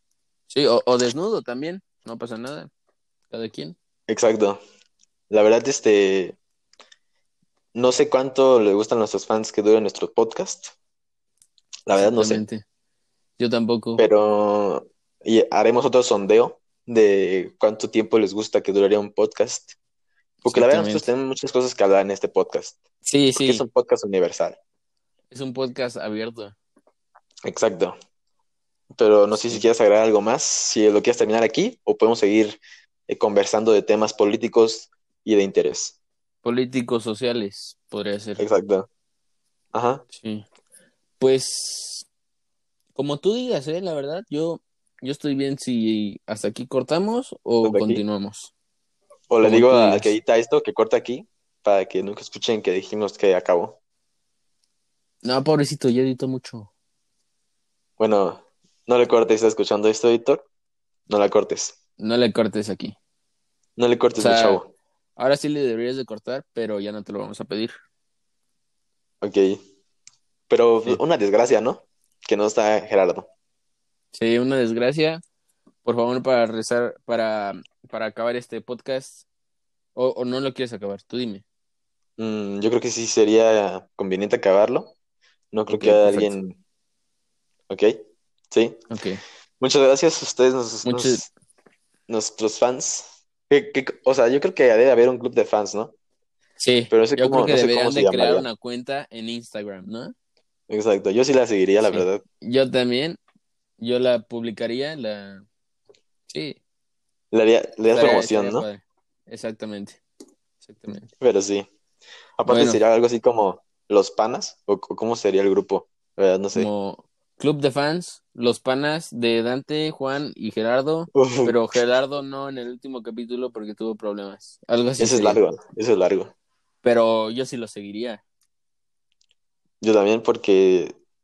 Sí, o, o desnudo también. No pasa nada. Cada quien. Exacto. La verdad, este, no sé cuánto le gustan a nuestros fans que duren nuestro podcast. La verdad no sé. Yo tampoco. Pero y haremos otro sondeo de cuánto tiempo les gusta que duraría un podcast. Porque la verdad nosotros tenemos muchas cosas que hablar en este podcast. Sí, Porque sí. es un podcast universal. Es un podcast abierto. Exacto. Pero no sé si quieres agregar algo más, si lo quieres terminar aquí, o podemos seguir eh, conversando de temas políticos y de interés. Políticos sociales, podría ser. Exacto. Ajá. Sí. Pues, como tú digas, ¿eh? La verdad, yo, yo estoy bien si hasta aquí cortamos o continuamos. O le digo a que edita esto, que corta aquí, para que nunca escuchen que dijimos que acabó. No, pobrecito, ya edito mucho. Bueno, no le cortes, ¿estás escuchando esto, editor? No la cortes. No le cortes aquí. No le cortes O sea, chavo. Ahora sí le deberías de cortar, pero ya no te lo vamos a pedir. Ok. Pero Sí. una desgracia, ¿no? Que no está Gerardo. Sí, una desgracia. Por favor, para rezar, para, para acabar este podcast. O, o no lo quieres acabar, tú dime. Mm, yo creo que sí sería conveniente acabarlo. No creo que perfecto. alguien. ¿Ok? Sí. Ok. Muchas gracias a ustedes, nos- Muchas- nos- nuestros fans. Que- que- o sea, yo creo que debe haber un club de fans, ¿no? Sí, Pero yo cómo- creo que no sé deberían de crear una cuenta en Instagram, ¿no? Exacto, yo sí la seguiría, la Sí. verdad. Yo también, yo la publicaría, la... Sí. Le haría, le harías estaría- promoción, ¿no? padre. Exactamente. Exactamente. Pero sí. Aparte Bueno. sería algo así como Los Panas, o, o cómo sería el grupo, ¿verdad? No sé. Como club de fans, los panas de Dante, Juan y Gerardo, Uf, pero Gerardo no en el último capítulo porque tuvo problemas. Algo así ese es largo, eso es largo. Pero yo sí lo seguiría. Yo también porque,